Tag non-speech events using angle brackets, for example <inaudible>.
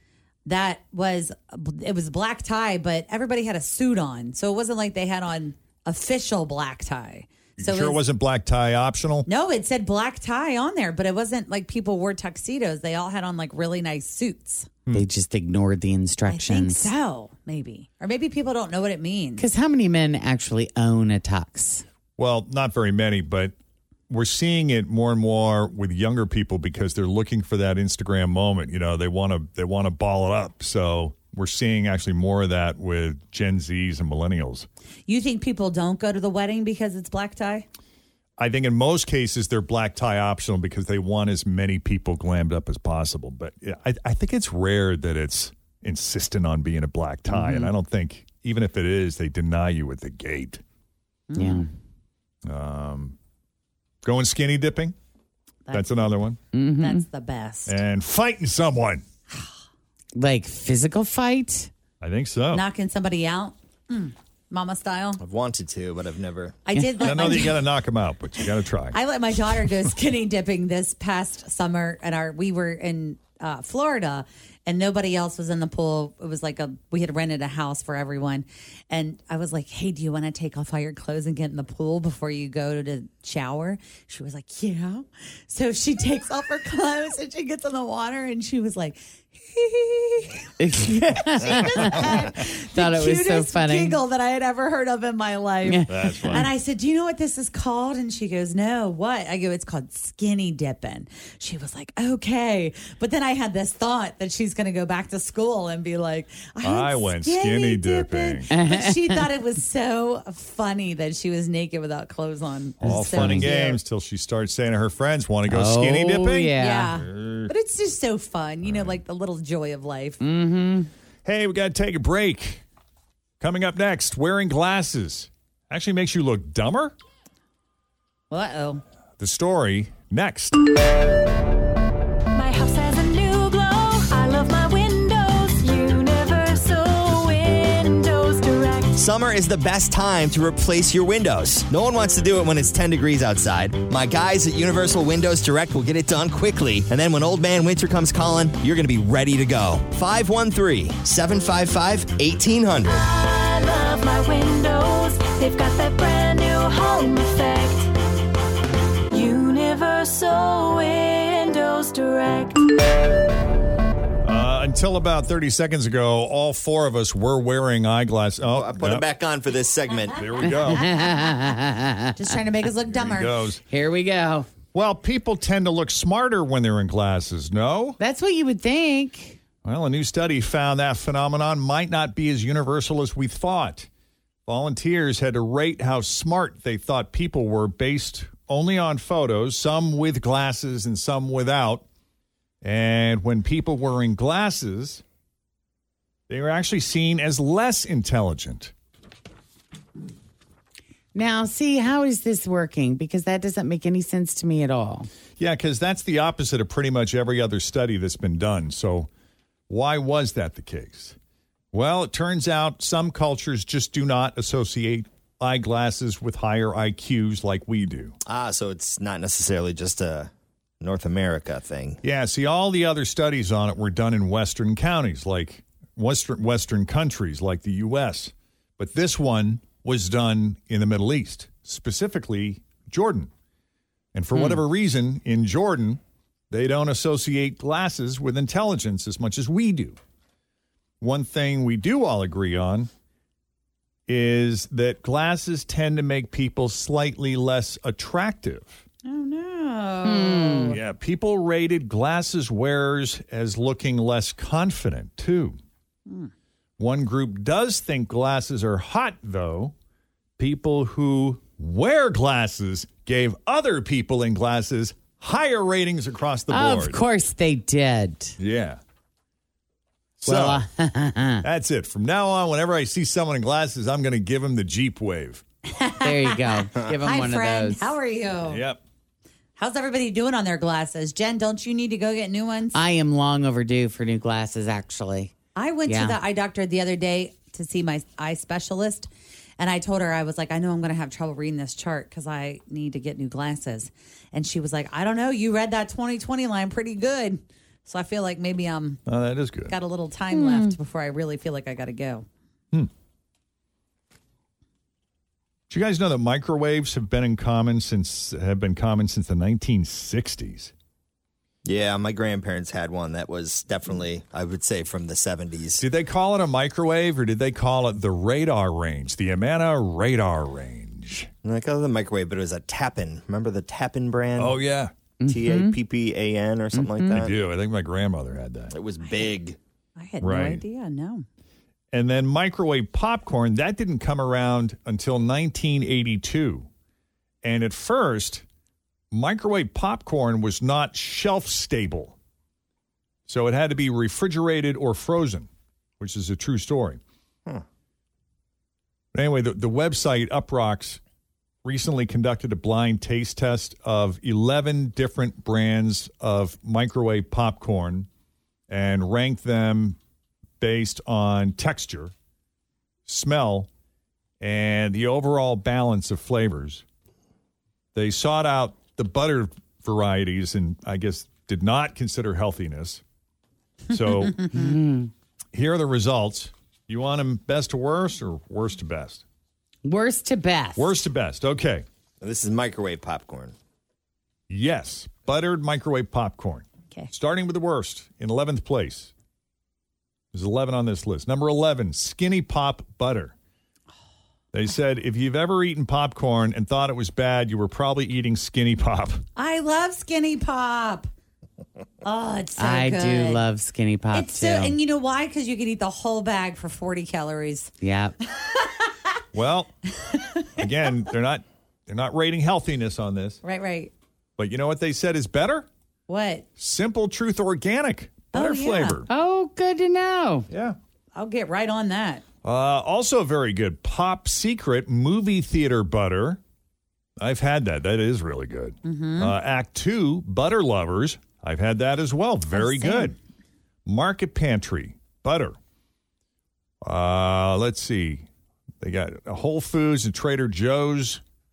That was it was black tie, but everybody had a suit on, so it wasn't like they had on official black tie. So you sure it was- wasn't black tie optional? No, it said black tie on there, but it wasn't like people wore tuxedos. They all had on like really nice suits. They just ignored the I think instructions. so, maybe, or maybe people don't know what it means. Because how many men actually own a tux? Well, not very many, but we're seeing it more and more with younger people because they're looking for that Instagram moment. You know, they want to they want to ball it up. So we're seeing actually more of that with Gen Zs and millennials. You think people don't go to the wedding because it's black tie? I think in most cases they're black tie optional because they want as many people glammed up as possible. But yeah, I, I think it's rare that it's insistent on being a black tie, and I don't think even if it is, they deny you at the gate. Yeah. Um, going skinny dipping, that's, Mm-hmm. another one, That's the best. and fighting someone. Like <laughs> physical fight? I think so. Knocking somebody out, Mm, mama style. I've wanted to, but I've never. I did. Oh. I don't let know my- <laughs> that you got to knock them out, but you got to try. I let my daughter go <laughs> skinny dipping this past summer, and our we were in uh, Florida, and nobody else was in the pool. It was like a we had rented a house for everyone, and I was like, "Hey, do you want to take off all your clothes and get in the pool before you go to shower?" She was like, "Yeah." So she takes off her <laughs> clothes and she gets in the water, and she was like. <laughs> Thought it was so cutest funny. giggle that I had ever heard of in my life. And I said, "Do you know what this is called?" And she goes, "No, what?" I go, "It's called skinny dipping." She was like, "Okay," but then I had this thought that she's going to go back to school and be like, "I, I went skinny dipping. but she thought it was so funny that she was naked without clothes on. All so fun and cute. games till she starts saying to her friends, "Want to go oh, skinny dipping?" Yeah. Yeah. But it's just so fun, you know, like the little joy of life. Mm. Mm-hmm. Hey, we got to take a break. Coming up next, wearing glasses actually makes you look dumber. Well, uh-oh. The story next. My house has a new glow. I love my windows. Universal Windows Direct. Summer is the best time to replace your windows. No one wants to do it when it's 10 degrees outside. My guys at Universal Windows Direct will get it done quickly, and then when old man winter comes calling, you're going to be ready to go. 513 755 1800. I love my windows. They've got that brand new home effect. Universal Windows Direct. Uh, until about 30 seconds ago, all four of us were wearing eyeglasses. Oh, I Put them back on for this segment. There we go. <laughs> Just trying to make us look dumber. Here goes. Here we go. Well, people tend to look smarter when they're in glasses, no? That's what you would think. Well, a new study found that phenomenon might not be as universal as we thought. Volunteers had to rate how smart they thought people were based only on photos, some with glasses and some without. And when people were in glasses, they were actually seen as less intelligent. Now, see, how is this working? Because that doesn't make any sense to me at all. Yeah, because that's the opposite of pretty much every other study that's been done. So, why was that the case? Well, it turns out some cultures just do not associate eyeglasses with higher IQs like we do. Ah, so it's not necessarily just a North America thing. Yeah, see, all the other studies on it were done in Western counties, like Western, Western countries like the U.S., but this one was done in the Middle East, specifically Jordan. And for whatever reason, in Jordan, they don't associate glasses with intelligence as much as we do. One thing we do all agree on is that glasses tend to make people slightly less attractive. Oh, no. Yeah, people rated glasses wearers as looking less confident, too. Hmm. One group does think glasses are hot, though. People who wear glasses gave other people in glasses higher ratings across the board. Of course they did. Yeah. So Well, that's it. From now on, whenever I see someone in glasses, I'm going to give him the Jeep wave. There <laughs> you go. Give him Hi, one friend. of those. How are you? Yep. How's everybody doing on their glasses? Jen, don't you need to go get new ones? I am long overdue for new glasses, actually. I went Yeah. to the eye doctor the other day to see my eye specialist, and I told her I was like, I know I'm going to have trouble reading this chart because I need to get new glasses. And she was like, I don't know. You read that 2020 line pretty good, so I feel like maybe I'm Oh, that is good. got a little Hmm. time left before I really feel like I got to go. Do you guys know that microwaves have been in common since have been common since the 1960s? Yeah, my grandparents had one that was definitely, I would say, from the 70s. Did they call it a microwave or did they call it the radar range, the Amana radar range? Like other than microwave, but it was a Tappan. Remember the Tappan brand? Oh yeah, Mm-hmm. T A P P A N or something I like that. do. I think my grandmother had that. It was big. I had no Right. idea. No. And then microwave popcorn that didn't come around until 1982. And at first, microwave popcorn was not shelf stable. So it had to be refrigerated or frozen, which is a true story. Huh. But anyway, the, the website UpRocks recently conducted a blind taste test of 11 different brands of microwave popcorn and ranked them based on texture, smell, and the overall balance of flavors. They sought out the butter varieties and I guess did not consider healthiness. So here are the results. You want them best to worst or worst to best? Worst to best. Worst to best. Okay. This is microwave popcorn. Yes. Buttered microwave popcorn. Okay. Starting with the worst in 11th place. There's 11 on this list. Number 11, Skinny Pop Butter. They said if you've ever eaten popcorn and thought it was bad, you were probably eating Skinny Pop. I love Skinny Pop. Oh, it's so I good. do love skinny pop It's too. so, and you know why? Because you can eat the whole bag for 40 calories. yeah. Well, again, they're not they're not rating healthiness on this, Right, right. but you know what they said is better? What? Simple Truth Organic. Butter flavor. Oh, good to know. Yeah. I'll get right on that. Uh, also very good. Pop Secret Movie Theater Butter. I've had that. That is really good. Mhm. Uh, Act Two Butter Lovers. I've had that as well. Very same. good. Market Pantry Butter. Uh, let's see. They got Whole Foods and Trader Joe's